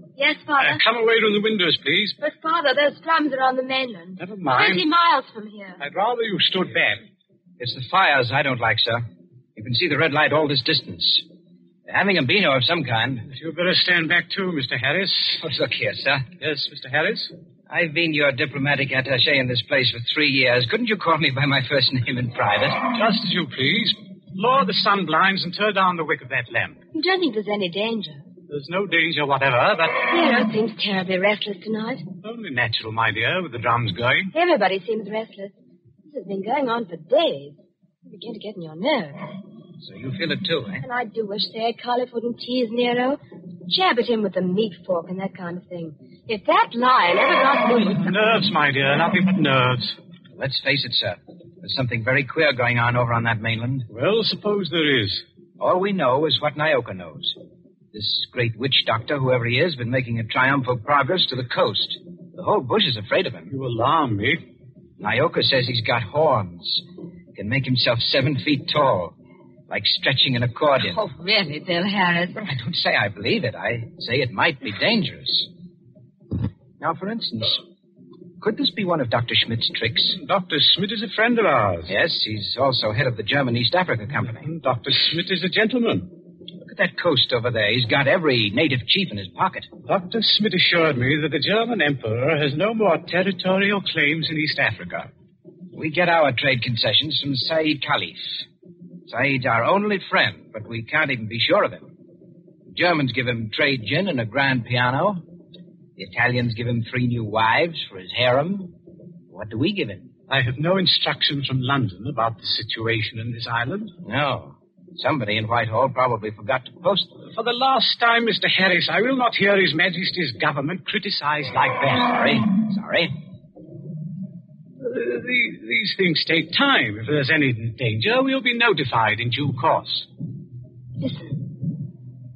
Yes, uh, Father. come away to the windows, please. But, Father, those drums are on the mainland. Never mind. 20 miles from here. I'd rather you stood back. It's the fires I don't like, sir. You can see the red light all this distance. They're having a beano of some kind. You'd better stand back too, Mr. Harris. But look here, sir. Yes, Mr. Harris. I've been your diplomatic attaché in this place for three years. Couldn't you call me by my first name in private? Just as you please. Lower the sun blinds and tear down the wick of that lamp. You don't think there's any danger. There's no danger whatever, but Nero seems terribly restless tonight. only natural, my dear, with the drums going. Everybody seems restless. This has been going on for days. You begin to get on your nerves. So you feel it too, eh? And I do wish Sayed Khalif wouldn't tease Nero. Jab at him with a meat fork and that kind of thing. If that lion ever got loose... Nerves, Oh, my dear, nothing but nerves. Let's face it, sir. There's something very queer going on over on that mainland. Well, suppose there is. All we know is what Nyoka knows. This great witch doctor, whoever he is, been making a triumphal progress to the coast. The whole bush is afraid of him. You alarm me. Nyoka says he's got horns. Can make himself seven feet tall, like stretching an accordion. Oh, really, Bill Harris? I don't say I believe it. I say it might be dangerous. Now, for instance, could this be one of Dr. Schmidt's tricks? Dr. Smith is a friend of ours. Yes, he's also head of the German East Africa Company. And Dr. Smith is a gentleman. Look at that coast over there. He's got every native chief in his pocket. Dr. Smith assured me that the German emperor has no more territorial claims in East Africa. We get our trade concessions from Saeed Khalif. Saeed's our only friend, but we can't even be sure of him. The Germans give him trade gin and a grand piano. The Italians give him three new wives for his harem. What do we give him? I have no instructions from London about the situation in this island. No. Somebody in Whitehall probably forgot to post them. For the last time, Mr. Harris, I will not hear His Majesty's government criticized like that. Sorry, sorry. Uh, the- these things take time. If there's any danger, we'll be notified in due course. Listen.